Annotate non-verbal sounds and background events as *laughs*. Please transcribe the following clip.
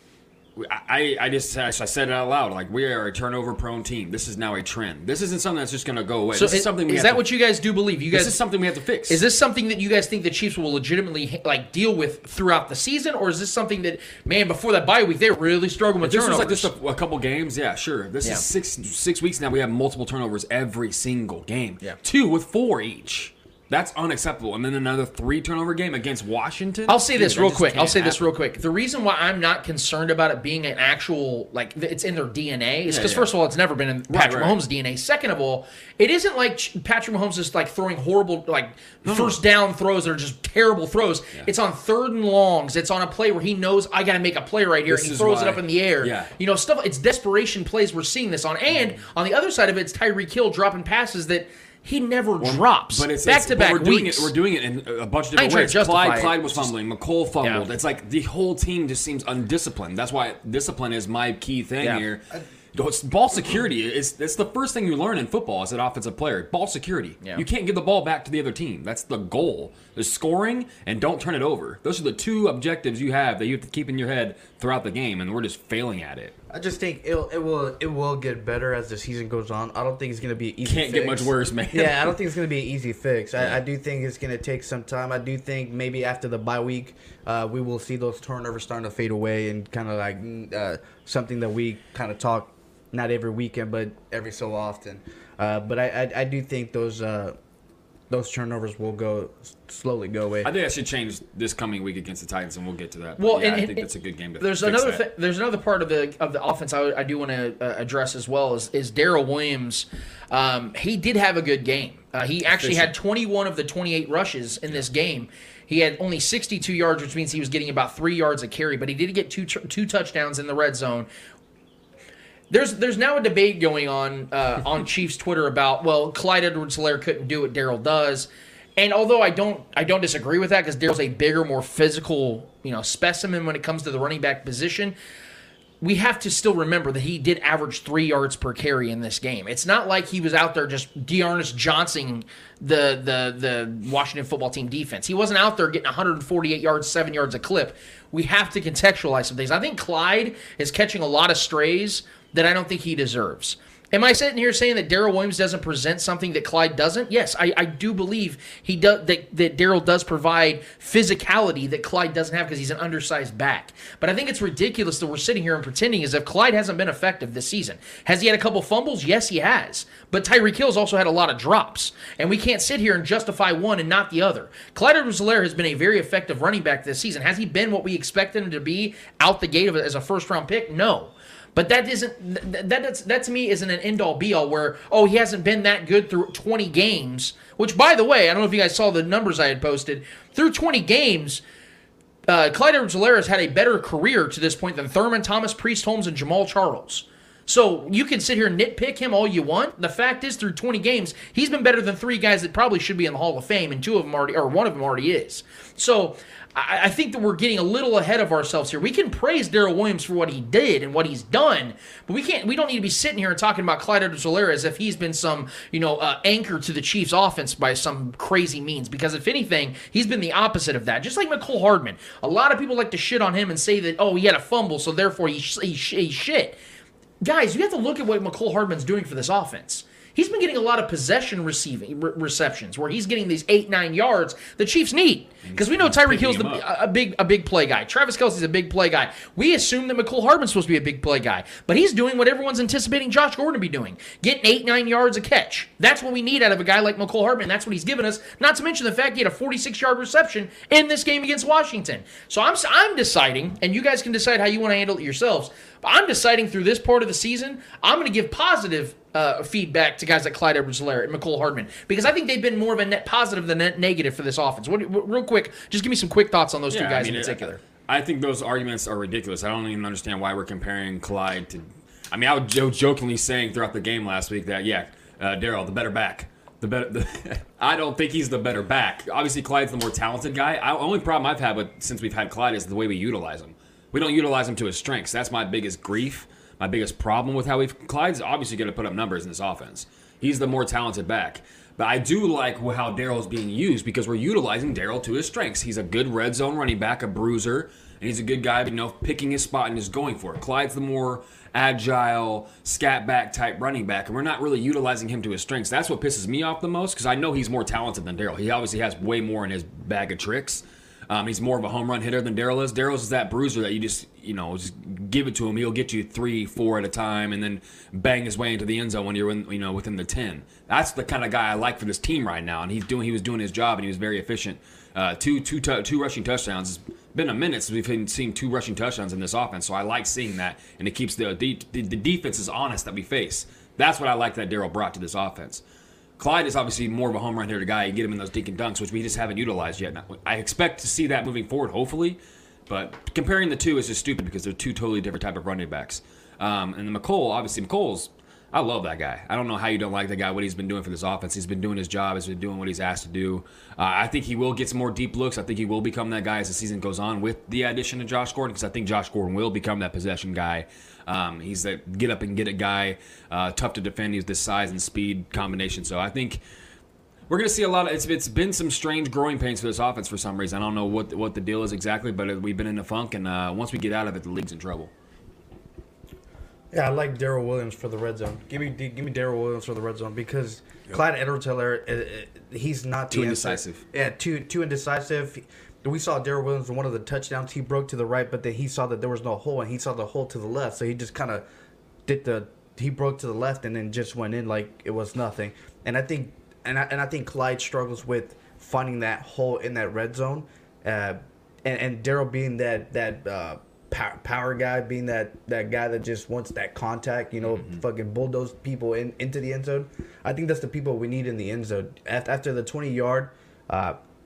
I, I just I said it out loud like we are a turnover prone team. This is now a trend. This isn't something that's just going to go away. So this is is, something we is that to- what you guys do believe? You guys This is something we have to fix. Is this something that you guys think the Chiefs will legitimately like deal with throughout the season, or is this something that man before that bye week they really struggled with this turnovers? like just a, a couple games, yeah, sure. This Yeah. is six six weeks now. We have multiple turnovers every single game. Yeah. two with four each. That's unacceptable. And then another three turnover game against Washington. I'll say Dude, this real quick. I'll say this real quick. The reason why I'm not concerned about it being an actual like it's in their DNA is because yeah. first of all, it's never been in Patrick right. Mahomes' DNA. Second of all, it isn't like Patrick Mahomes is like throwing horrible like first down throws that are just terrible throws. It's on third and longs. It's on a play where he knows I got to make a play right here, This and he throws it up in the air. yeah. You know, stuff. It's desperation plays we're seeing this on, and mm. on the other side of it, it's Tyreek Hill dropping passes that. He never drops. But it's back to back We're doing weeks. it. We're doing it in a bunch of different ways. Clyde. Clyde was fumbling. Mecole fumbled. Yeah. It's like the whole team just seems undisciplined. That's why discipline is my key thing Yeah. here. Ball security. It's, it's the first thing you learn in football as an offensive player. Ball security. Yeah. You can't give the ball back to the other team. That's the goal. Is scoring and don't turn it over. Those are the two objectives you have that you have to keep in your head throughout the game, and we're just failing at it. I just think it'll, it will it will get better as the season goes on. I don't think it's gonna be an easy. Can't get much worse, man. Yeah, I don't think it's gonna be an easy fix. Yeah. I, I do think it's gonna take some time. I do think maybe after the bye week, uh, we will see those turnovers starting to fade away and kind of like mm, uh, something that we kind of talk not every weekend but every so often. Uh, but I, I I do think those uh, those turnovers will go slowly go away. I think that should change this coming week against the Titans, and we'll get to that. Well, yeah, and- I think that's a good game. To There's another th- there's another part of the of the offense I, I do want to uh, address as well is is Darrel Williams. Um, he did have a good game. Uh, he actually had 21 of the 28 rushes in this game. He had only 62 yards, which means he was getting about three yards a carry, but he did get two two touchdowns in the red zone. There's there's now a debate going on uh, on Chiefs Twitter about well Clyde Edwards-Helaire couldn't do what Darrel does, and although I don't I don't disagree with that because Darrel's a bigger, more physical you know specimen when it comes to the running back position. We have to still remember that he did average three yards per carry in this game. It's not like he was out there just Dearness Johnson the the the Washington football team defense. He wasn't out there getting 148 yards, seven yards a clip. We have to contextualize some things. I think Clyde is catching a lot of strays that I don't think he deserves. Am I sitting here saying that Darrel Williams doesn't present something that Clyde doesn't? Yes, I, I do believe he does that, that Darrel does provide physicality that Clyde doesn't have because he's an undersized back. But I think it's ridiculous that we're sitting here and pretending as if Clyde hasn't been effective this season. Has he had a couple fumbles? Yes, he has. But Tyreek Hill's also had a lot of drops, and we can't sit here and justify one and not the other. Clyde Edwards-Helaire has been a very effective running back this season. Has he been what we expected him to be out the gate of, as a first round pick? No. But that isn't that that's, that to me isn't an end all be all where oh he hasn't been that good through 20 games. Which by the way, I don't know if you guys saw the numbers I had posted through 20 games. Uh, Clyde has had a better career to this point than Thurman, Thomas, Priest, Holmes, and Jamaal Charles. So you can sit here and nitpick him all you want. The fact is, through 20 games, he's been better than three guys that probably should be in the Hall of Fame, and two of them already, or one of them already is. So I, I think that we're getting a little ahead of ourselves here. We can praise Darrel Williams for what he did and what he's done, but we can't. We don't need to be sitting here and talking about Clyde Edwards-Helaire as if he's been some, you know, uh, anchor to the Chiefs' offense by some crazy means. Because if anything, he's been the opposite of that. Just like Mecole Hardman, a lot of people like to shit on him and say that oh he had a fumble, so therefore he, he, he shit. Guys, you have to look at what Mecole Hardman's doing for this offense. He's been getting a lot of possession receiving re- receptions where he's getting these eight nine yards the Chiefs need because we know Tyreek Hill's the, a, a big a big play guy. Travis Kelce's a big play guy. We assume that Mecole Hardman's supposed to be a big play guy, but he's doing what everyone's anticipating Josh Gordon to be doing, getting eight nine yards a catch. That's what we need out of a guy like Mecole Hardman. That's what he's given us. Not to mention the fact he had a 46 yard reception in this game against Washington. So I'm I'm deciding, and you guys can decide how you want to handle it yourselves. But I'm deciding through this part of the season, I'm going to give positive uh, feedback to guys like Clyde Edwards-Helaire and Mecole Hardman because I think they've been more of a net positive than net negative for this offense. What, what, real quick, just give me some quick thoughts on those two Yeah, I guys mean, in particular. I think those arguments are ridiculous. I don't even understand why we're comparing Clyde to. I mean, I was jo- jokingly saying throughout the game last week that yeah, uh, Darrel, the better back. The better. The, *laughs* I don't think he's the better back. Obviously, Clyde's the more talented guy. I, only problem I've had with since we've had Clyde is the way we utilize him. We don't utilize him to his strengths. That's my biggest grief. My biggest problem with how we've. Clyde's obviously going to put up numbers in this offense. He's the more talented back. But I do like how Darrel's being used because we're utilizing Darrel to his strengths. He's a good red zone running back, a bruiser, and he's a good guy, you know, picking his spot and just going for it. Clyde's the more agile, scat back type running back, and we're not really utilizing him to his strengths. That's what pisses me off the most because I know he's more talented than Darrel. He obviously has way more in his bag of tricks. Um, he's more of a home run hitter than Darrel is. Darrel's is that bruiser that you just, you know, just give it to him. He'll get you three, four at a time, and then bang his way into the end zone when you're in, you know, within the ten. That's the kind of guy I like for this team right now, and he's doing, he was doing his job, and he was very efficient. Uh, two, two, tu- two rushing touchdowns. It's been a minute since we've seeing two rushing touchdowns in this offense, so I like seeing that, and it keeps the the, the defense is honest that we face. That's what I like that Darrel brought to this offense. Clyde is obviously more of a home run hitter guy. You get him in those dink and dunks, which we just haven't utilized yet. I expect to see that moving forward, hopefully. But comparing the two is just stupid because they're two totally different type of running backs. Um, and then Mecole, obviously, Mecole's. I love that guy. I don't know how you don't like that guy. What he's been doing for this offense, he's been doing his job. He's been doing what he's asked to do. Uh, I think he will get some more deep looks. I think he will become that guy as the season goes on with the addition of Josh Gordon because I think Josh Gordon will become that possession guy. Um, he's that get up and get it guy, uh, tough to defend. He's this size and speed combination. So I think we're going to see a lot of it's, it's been some strange growing pains for this offense for some reason. I don't know what what the deal is exactly, but we've been in a funk, and uh, once we get out of it, the league's in trouble. Yeah, I like Darrel Williams for the red zone. Give me give me Darrel Williams for the red zone because Clyde Edwards-Helaire, uh, uh, he's not Too indecisive. Yeah, too too indecisive. We saw Darrel Williams in one of the touchdowns. He broke to the right, but then he saw that there was no hole, and he saw the hole to the left. So he just kind of did the he broke to the left and then just went in like it was nothing. And I think and I, and I think Clyde struggles with finding that hole in that red zone, uh, and and Darrel being that that uh, power, power guy, being that that guy that just wants that contact, you know, fucking bulldoze people in into the end zone. I think that's the people we need in the end zone. After, the twenty yard, uh,